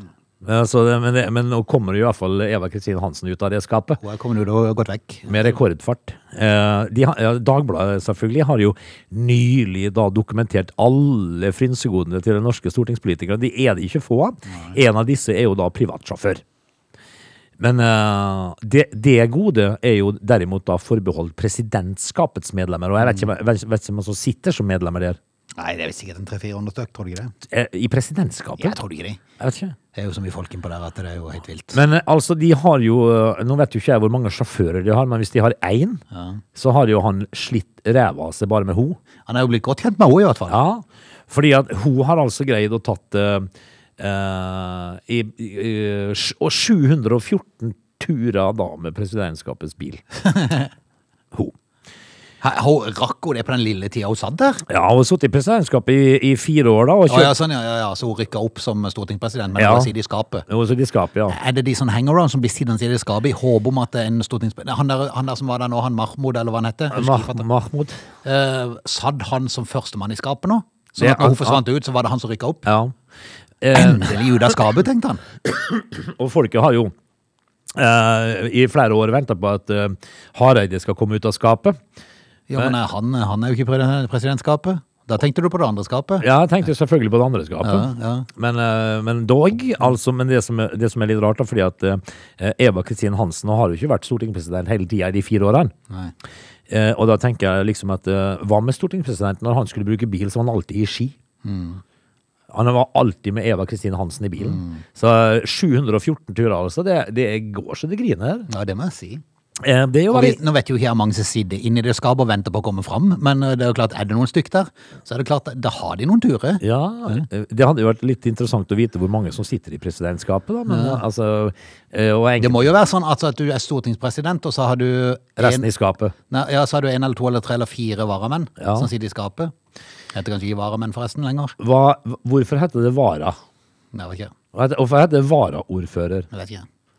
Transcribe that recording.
eh, så det, men, det, men nå kommer jo i hvert fall Eva Kristin Hansen ut av det skapet. Hun er kommet ut og gått vekk. Med rekordfart. Eh, de, har- ja, Dagbladet selvfølgelig har jo nylig da dokumentert alle frynsegodene til de norske stortingspolitikerne. De er det ikke få av. En av disse er jo da privatsjåfør. Men eh, det, det gode er jo derimot da forbeholdt presidentskapets medlemmer. Og jeg vet ikke, Mm. hvem- vet, vet ikke hvem som sitter som medlemmer der. Nei, det er vel sikkert en 300-400 stykk, tror du ikke det? Eh, I presidentskapet? Jeg tror ikke det. Jeg vet ikke. Det er jo så mye folk innpå der at det er jo helt vilt. Men eh, altså, de har jo eh, Nå vet jo ikke jeg hvor mange sjåfører de har, men hvis de har én, så har jo han slitt ræva av seg bare med ho. Han er jo blitt godt kjent med henne, i hvert fall. Ja, fordi at hun har altså greid å tatt eh, eh, i, i, eh, sj- og 714 turer da med presidentskapets bil. Hun. Hæ, Hun rakk hun det på den lille tida hun satt der? Ja, hun har sittet i presidentskapet i, i fire år, da. Og Å, kjørt, ja, sånn, ja, ja, ja. Så hun rykka opp som stortingspresident, men Ja. ja. hun sitter i skapet. Og så de skapet, ja. Er det de sånn hangaround som blir sittende side i skapet i håp om at en stortingspresident han der, han der som var der nå, han Mahmoud, eller hva han heter? husker Mah ikke hva han- Mahmoud. Eh, satt han som førstemann i skapet nå? Så Det- når hun forsvant ut, så var det han som rykka opp? Ja. Eh, Endelig ut av skapet, tenkte han. Og folket har jo eh, i flere år venta på at eh, Hareide skal komme ut av skapet. Ja, men eh, han, han er jo ikke pre- presidentskapet. Da tenkte du på det andre skapet. Ja, jeg tenkte selvfølgelig på det andre skapet. Ja, ja. Men, eh, men dog, altså. Men det som, er- det som er litt rart, da, fordi at eh, Eva Kristin Hansen har jo ikke vært stortingspresident hele tida i de fire årene. Nei. Eh, og da tenker jeg liksom at eh, hva med stortingspresidenten når han skulle bruke bil, så var han alltid i ski? Mm. Han var alltid med Eva Kristin Hansen i bilen. Så eh, 714 turer, altså. Det, det går så det griner. Ja, det må jeg si. Eh, det er jo Og vi, veldig nå vet jo ikke jeg mange som sitter inn i det skapet og venter på å komme fram, men eh, det er jo klart, er det noen stykk der, så er det klart, da har de noen turer. Ja, Mm. eh, det hadde jo vært litt interessant å vite hvor mange som sitter i presidentskapet, da. Men altså eh, Og Det enkelte må jo være sånn altså, at du er stortingspresident, og så har du en, resten i skapet. nei, ja, så har du en eller to eller tre eller fire varamenn Ja. som sitter i skapet. Det heter kanskje ikke varamenn forresten lenger. Hva, hvorfor heter det vara? Nei, Jeg vet ikke. Hva heter- Hvorfor heter det varaordfører? Jeg vet ikke.